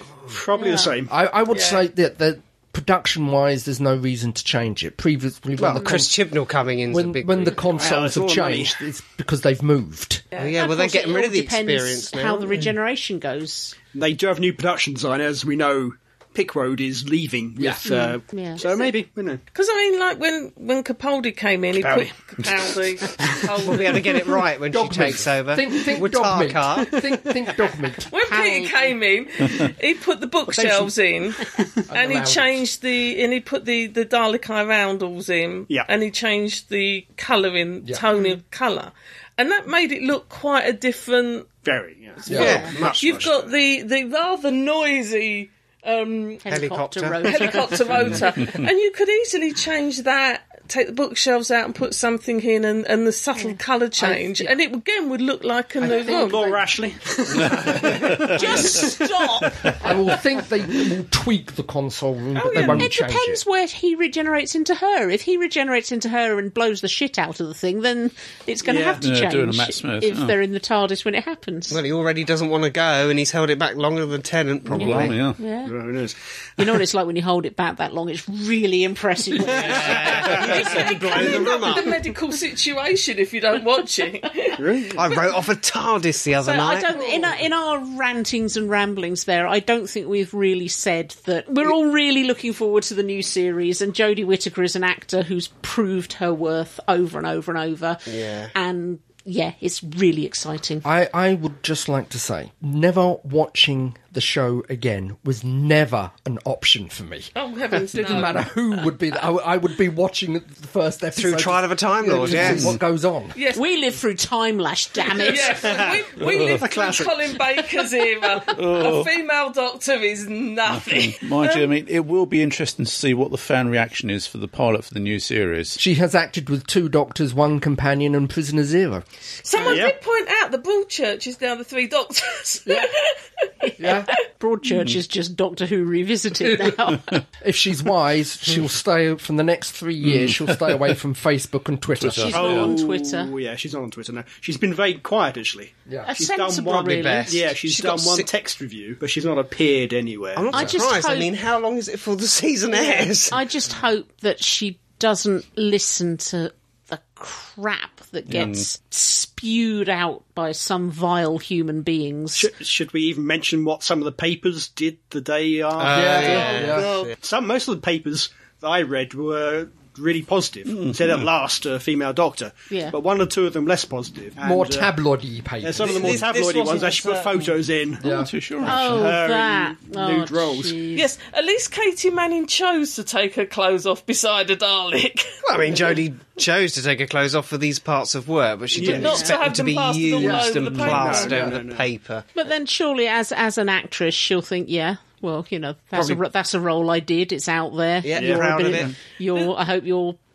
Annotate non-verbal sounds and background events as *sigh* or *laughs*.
Probably the same. I, I would say that the production wise, there's no reason to change it. Previously, Well, when, the, con- Chris Chibnall coming in. when, a big when the Well, consoles it's have all money. changed, it's because they've moved. oh, yeah, Of well, they're course, getting it rid all of the depends experience now. How the regeneration goes. They do have new production designers. We know Pick Road is leaving. With, uh, Hmm. yeah. So maybe, you know. Because I mean, like when when Capaldi came in, he put Capaldi. *laughs* We'll be able to Capaldi. get it right when she takes over. Think, think With dog tar meat. *laughs* car. Think, think dog meat. *laughs* When Peter came in, he put the bookshelves *laughs* in, and he roundels. changed the and he put the the Dalekite roundels in, Yeah. and he changed the colouring tone of colour, and that made it look quite a different Very, yeah. Yeah. Much, You've much got the, the rather noisy um, Helicopter, Helicopter. rotor. helicopter rotor, and you could easily change that. Take the bookshelves out and put something in, and, and the subtle colour change, and it again would look like a new room. More Ashley. *laughs* Just stop. I will think they will tweak the console room, Oh, but they Oh, yeah. won't It change depends it. where he regenerates into her. If he regenerates into her and blows the shit out of the thing, then it's going to Yeah. have to Yeah, change. doing a Matt Smith, if yeah. they're in the TARDIS when it happens. Well, he already doesn't want to go, and he's held it back longer than Tennant, probably. Blimey, yeah. yeah. Who knows? You know what it's like when you hold it back that long? It's really *laughs* impressive. when you- It can end up with a medical situation if you don't watch it. I wrote off a TARDIS the other But I night. don't. In our, in our rantings and ramblings, there, I don't think we've really said that we're all really looking forward to the new series. And Jodie Whittaker is an actor who's proved her worth over and over and over. Yeah. And yeah, it's really exciting. I, I would just like to say, never watching the show again was never an option for me. Oh, heavens, It didn't no. matter who would be. I, I would be watching the first episode Through Trial of a Time Lord, to see yes. what goes on? Yes, We live through time lash, damn it. yes. We, we live through classic. Colin Baker's era. A female doctor is nothing. Um, Mind you, I mean, it will be interesting to see what the fan reaction is for the pilot for the new series. She has acted with two doctors, one companion, and Prisoner Zero. Someone Yeah. did point out the Bull Church is now the Three Doctors. *laughs* Yeah, Mm-hmm. Hmm. Broadchurch is just Doctor Who revisited now. if she's wise, she'll stay from the next three years. She'll stay away from Facebook and Twitter. She's not on Twitter. Oh, yeah, she's not on Twitter now. She's been very quiet, actually. Yeah. A She's done sensible, one- really. best. Yeah, she's, She's done got one six- text review, but she's not appeared anywhere. I'm not I just surprised. I hope- mean, how long is it for the season airs? I just hope that she doesn't listen to the crap Mm. that gets spewed out by some vile human beings. should, should we even mention what some of the papers did the day after? yeah. Some, most of the papers that I read were really positive. Said at last a female doctor, Yeah. but one or two of them less positive. And, More uh, tabloidy papers. yeah, some of the more This- this tabloidy wasn't ones, I should put certain. photos in. I'm not too sure. Oh, actually. Her in that. Oh, nude roles. jeez. yes, at least Katie Manning chose to take her clothes off beside a Dalek. Well, I mean, Jodie chose to take her clothes off for these parts of work, but she didn't Not to expect have them to them be plastered all used over and the paper. plastered No, no, over no, the no. paper. But then surely as as an actress she'll think, yeah, well, you know, that's a Probably- ro- that's a role I did. It's out there. Yeah, You're a proud of bit- it. You're I hope you're